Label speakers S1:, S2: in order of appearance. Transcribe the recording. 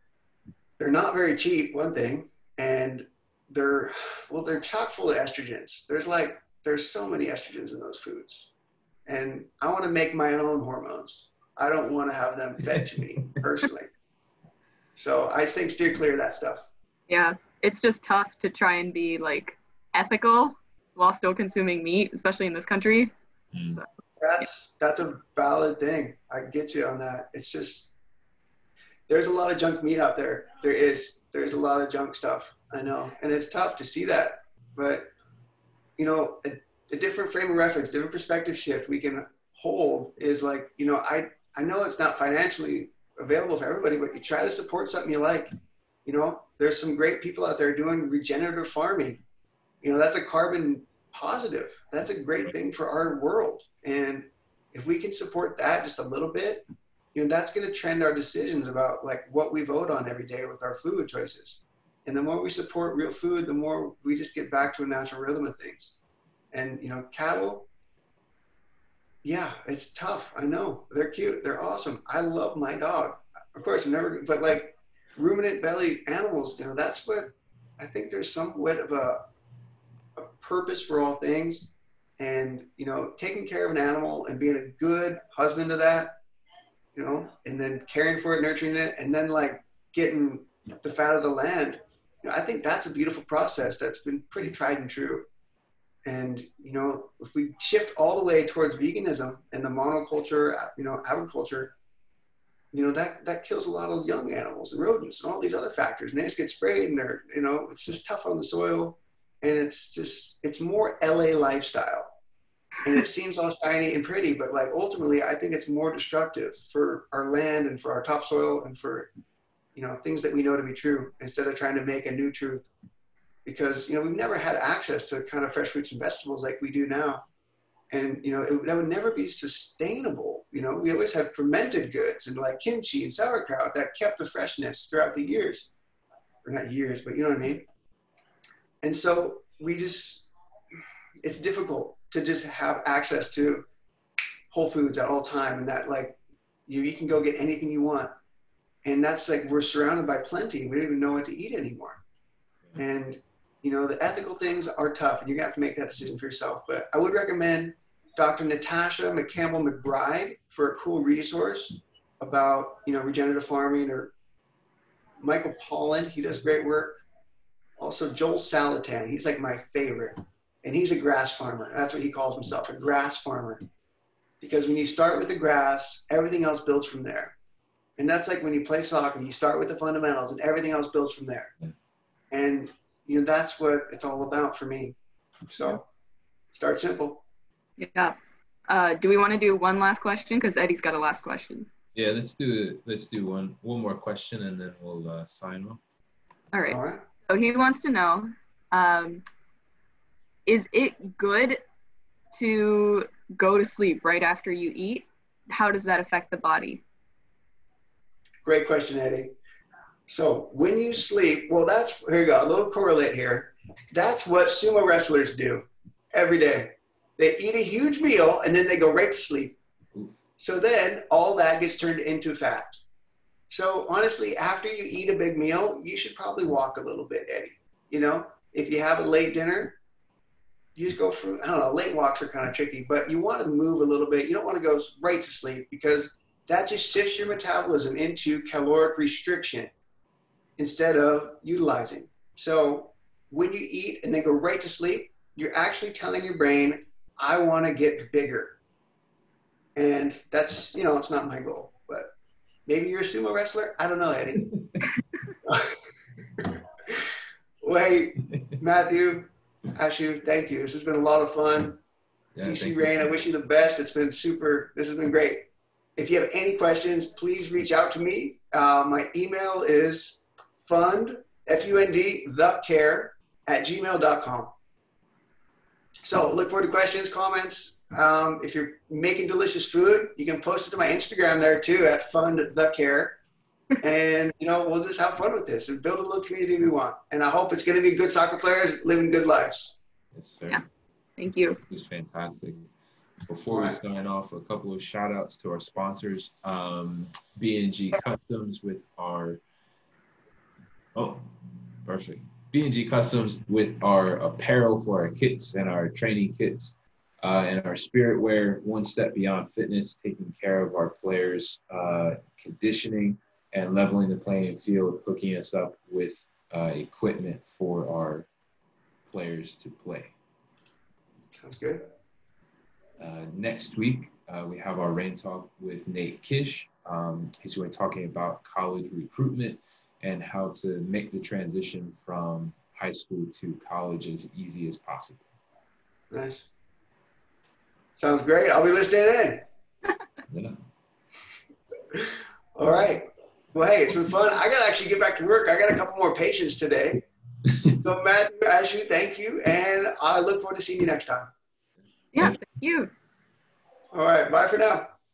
S1: they're not very cheap, one thing, and they're well, they're chock full of estrogens. There's like there's so many estrogens in those foods. And I want to make my own hormones. I don't want to have them fed to me personally. So I think steer clear of that stuff.
S2: Yeah, it's just tough to try and be like ethical while still consuming meat, especially in this country.
S1: Mm. So, that's that's a valid thing. I get you on that. It's just there's a lot of junk meat out there. There is. There's a lot of junk stuff. I know, and it's tough to see that. But you know, a, a different frame of reference, different perspective shift we can hold is like, you know, I I know it's not financially available for everybody, but you try to support something you like. You know, there's some great people out there doing regenerative farming. You know, that's a carbon positive. That's a great thing for our world. And if we can support that just a little bit, you know, that's going to trend our decisions about like what we vote on every day with our food choices. And the more we support real food, the more we just get back to a natural rhythm of things. And, you know, cattle, yeah, it's tough. I know. They're cute. They're awesome. I love my dog. Of course, I'm never, but like ruminant belly animals, you know, that's what I think there's somewhat of a, a purpose for all things. And, you know, taking care of an animal and being a good husband to that, you know, and then caring for it, nurturing it, and then like getting the fat of the land. You know, I think that's a beautiful process that's been pretty tried and true. And, you know, if we shift all the way towards veganism and the monoculture, you know, agriculture, you know that that kills a lot of young animals and rodents and all these other factors and they just get sprayed and they're you know it's just tough on the soil and it's just it's more la lifestyle and it seems all shiny and pretty but like ultimately i think it's more destructive for our land and for our topsoil and for you know things that we know to be true instead of trying to make a new truth. Because you know we've never had access to kind of fresh fruits and vegetables like we do now. And you know it, that would never be sustainable you know? We always had fermented goods and like kimchi and sauerkraut that kept the freshness throughout the years. Or not years but you know what i mean? And so we just it's difficult to just have access to whole foods at all time and that like you, you can go get anything you want and that's like we're surrounded by plenty we don't even know what to eat anymore mm-hmm. and you know the ethical things are tough and you're gonna have to make that decision for yourself but i would recommend Dr. Natasha McCampbell McBride for a cool resource about you know regenerative farming or Michael Pollan, he does great work. Also Joel Salatin, he's like my favorite. And he's a grass farmer. That's what he calls himself, a grass farmer. Because when you start with the grass, everything else builds from there. And that's like when you play soccer, you start with the fundamentals and everything else builds from there. And you know that's what it's all about for me. So start simple.
S2: Yeah. Uh, do we want to do one last question? Because Eddie's got a last question.
S3: Yeah, let's do let's do one one more question and then we'll uh, sign off.
S2: All right.
S1: All right.
S2: So he wants to know, um, is it good to go to sleep right after you eat? How does that affect the body?
S1: Great question, Eddie. So when you sleep, well, that's here you go. A little correlate here. That's what sumo wrestlers do every day. They eat a huge meal and then they go right to sleep. So then all that gets turned into fat. So honestly, after you eat a big meal, you should probably walk a little bit, Eddie. You know, if you have a late dinner, you just go for I don't know. Late walks are kind of tricky, but you want to move a little bit. You don't want to go right to sleep because that just shifts your metabolism into caloric restriction instead of utilizing. So when you eat and then go right to sleep, you're actually telling your brain, I want to get bigger. And that's, you know, it's not my goal, but maybe you're a sumo wrestler. I don't know, Eddie. Wait, Matthew, Ashu, thank you. This has been a lot of fun.
S3: Yeah,
S1: DC Reign,
S3: you.
S1: I wish you the best. It's been super. This has been great. If you have any questions, please reach out to me. Uh, my email is fund, F-U-N-D, the cure at gmail.com. So look forward to questions, comments. Um, if you're making delicious food, you can post it to my Instagram there too at fund the cure. And you know, we'll just have fun with this and build a little community we want. And I hope it's going to be good soccer players living good lives.
S3: Yes, sir.
S2: Yeah. Thank you.
S3: It's fantastic. Before we sign off, a couple of shout outs to our sponsors. Um, B&G Customs with our, oh, perfect. B&G Customs with our apparel for our kits and our training kits uh, and our spirit wear, one step beyond fitness, taking care of our players' uh, conditioning and leveling the playing field, hooking us up with uh, equipment for our players to play.
S1: Sounds good.
S3: Uh, next week, uh, we have our Reign Talk with Nate Kish. Um, he's going to be talking about college recruitment and how to make the transition from high school to college as easy as possible.
S1: Nice. Sounds great. I'll be listening in.
S3: Yeah.
S1: All right. Well, hey, it's been fun. I got to actually get back to work. I got a couple more patients today. So, Matthew, Ashu, thank you. And I look forward to seeing you next time.
S2: Yeah, thank you.
S1: All right. Bye for now.